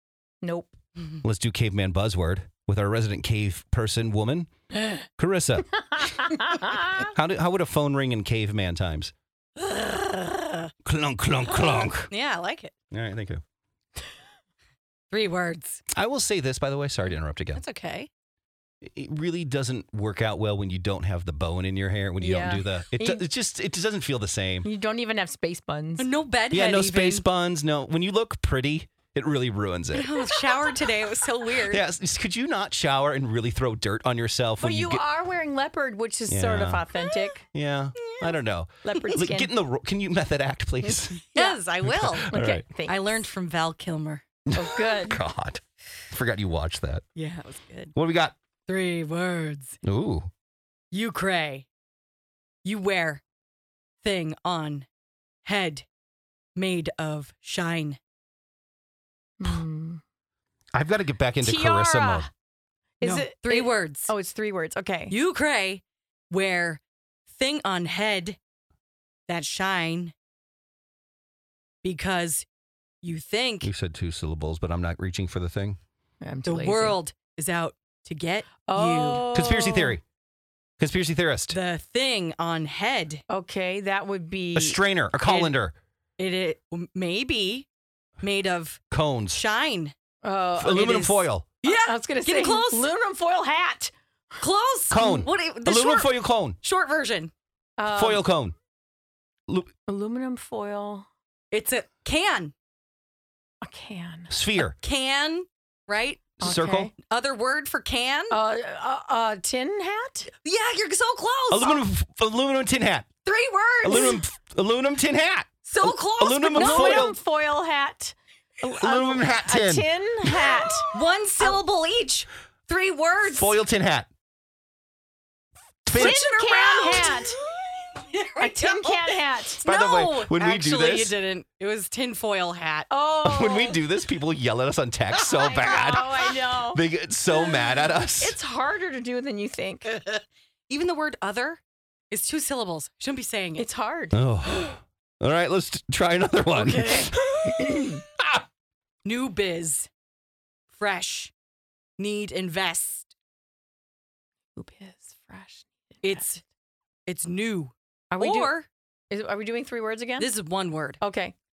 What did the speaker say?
Nope. Let's do caveman buzzword with our resident cave person woman, Carissa. How do, how would a phone ring in caveman times? Clunk, clunk, clunk. yeah, I like it. All right, thank you. Three words. I will say this, by the way. Sorry to interrupt again. That's okay. It really doesn't work out well when you don't have the bone in your hair. When you Yeah. don't do the, it, do- it just it doesn't feel the same. You don't even have space buns. Oh, No bedhead. Yeah, no even. space buns. No, when you look pretty, it really ruins it. I was showered Oh, today. It was so weird. Yeah, s- could you not shower and really throw dirt on yourself But when you, you, get? are wearing leopard, which is sort of Yeah. authentic. Yeah, I don't know. leopard Like, skin. get in the. ro- Can you method act, please? Yes, I will. All okay, right. thanks. I learned from Val Kilmer. Oh, good. God, forgot you watched that. Yeah, it was good. What do we got? Three words. Ooh, You cray. You wear thing on head made of shine. Hmm. I've got to get back into Carissa Tiara. mode. Is No, it three it- words? Oh, it's three words. Okay. You cray wear thing on head that shine because you think You said two syllables, but I'm not reaching for the thing. I'm too the lazy. world is out to get Oh. Conspiracy theory. Conspiracy theorist. you. The thing on head. Okay, that would be. a strainer, a colander, It, it may be made of cones, shine. uh, f- aluminum is- foil, Yeah, I was gonna Get say it close. aluminum foil hat. Close. Cone. What? it- The aluminum short, foil cone, short version. Um, foil cone. Lu- Aluminum foil. It's a can. A can. sphere, Can. Right. circle, Okay. Other word for can. Uh, uh, uh, tin hat. yeah, you're so close. aluminum, f- aluminum tin hat, Three words. aluminum, f- aluminum tin hat. So Al- close. aluminum but A No, no. foil. aluminum foil hat. Al- Aluminum hat Um, A tin. tin hat. One syllable each. Three words. Foil tin hat. Switch Fidget- it can around. hat. There we A tin go. can hat. By the way, No. when we do Actually, this- you didn't. It was tinfoil hat. Oh. When we do this, people yell at us on text so I know, bad. I know. They get so mad at us. It's harder to do than you think. Even the word other is two syllables. Shouldn't be saying it. It's hard. oh. All right, let's t- try another one. New biz. Fresh. Need invest. Poop is fresh. It's it's new. Are we, do, or is, are we doing three words again? this is one word. okay.